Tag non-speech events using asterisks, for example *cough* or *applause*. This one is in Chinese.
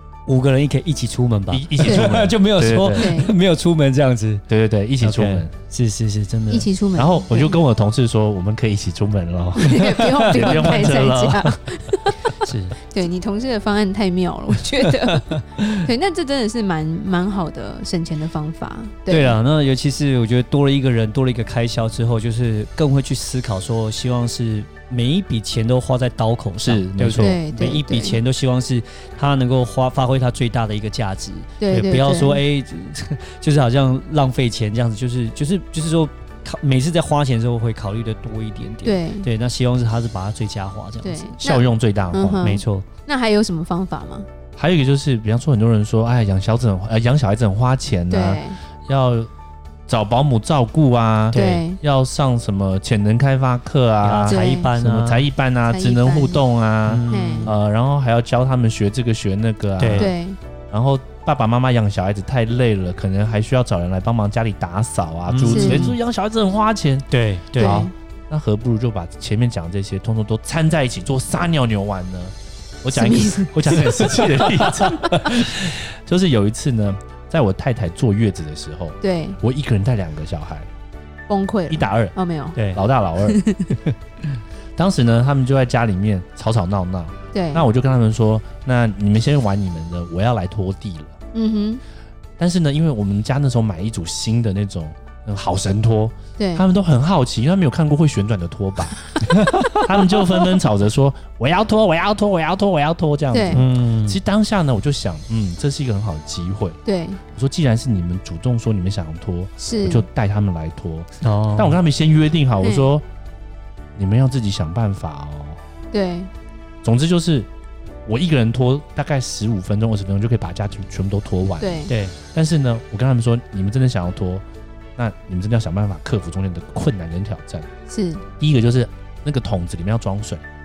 五个人也可以一起出门吧，一一起出 *laughs* 门就没有对对说对对，没有出门这样子，对对对，一起出门。是是是，真的一。起出门，嗯然后我就跟我同事说，我们可以一起出门喽。 *laughs* 对不用不也用不用待换车在了家。是 *laughs* 对你同事的方案太妙了，我觉 *laughs* 得。对，那这真的是蛮蛮好的省钱的方法。对啊了，那尤其是我觉得多了一个人，多了一个开销之后，就是更会去思考说，希望是每一笔钱都花在刀口上，是对没不错对？对对每一笔对钱都希望是它能够花发挥它最大的一个价值，对对，不要对说哎、 *laughs* 这就是好像浪费钱这样子，就是就是就是说考每次在花钱的时候会考虑的多一点点。对对，那希望是它是把它最佳化这对样子，。那 *laughs* 效用最大嗯化。哼没错，那还有什么方法吗？还有一个就是，比方说很多人说，哎，养小子很花呃养小孩子很花钱呐、对要找保姆照顾啊，对要上什么潜能开发课啊，对才一般什么啊，才艺班啊，才艺职能班互动啊，嗯呃，然后还要教他们学这个学那个啊，对对然后爸爸妈妈养小孩子太累了，可能还需要找人来帮忙家里打扫啊，嗯诸如此类。是就是养小孩子很花钱，对对对好那何不如就把前面讲的这些通通都掺在一起做撒尿牛丸呢？我讲一什个，我讲一个很实际的例子， *laughs* 就是有一次呢，在我太太坐月子的时候，对，我一个人带两个小孩，崩溃一了。打二，哦，没有，对，老大老二。当时呢，他们就在家里面吵吵闹闹，对，那我就跟他们说：“那你们先玩你们的，我要来拖地了。”嗯但是呢，因为我们家那时候买一组新的那种。嗯好神拖，哼，对他，们都很好奇，因为他们没有看过会旋转的拖 *laughs* 把，他们就纷纷吵着说：“我要拖，我要拖，我要拖，我要拖。”这样对子。嗯其实当下呢，我就想，嗯，这是一个很好的机会。对，我说，既然是你们主动说你们想拖，是我，就带他们来拖。哦但我跟他们先约定好，嗯我说你们要自己想办法哦。对总之就是我一个人拖大概十五分钟、二十分钟就可以把家全全部都拖完。对对但是呢，我跟他们说，你们真的想要拖，那你们真的要想办法克服中间的困难跟挑战。是，第一个就是那个桶子里面要装水，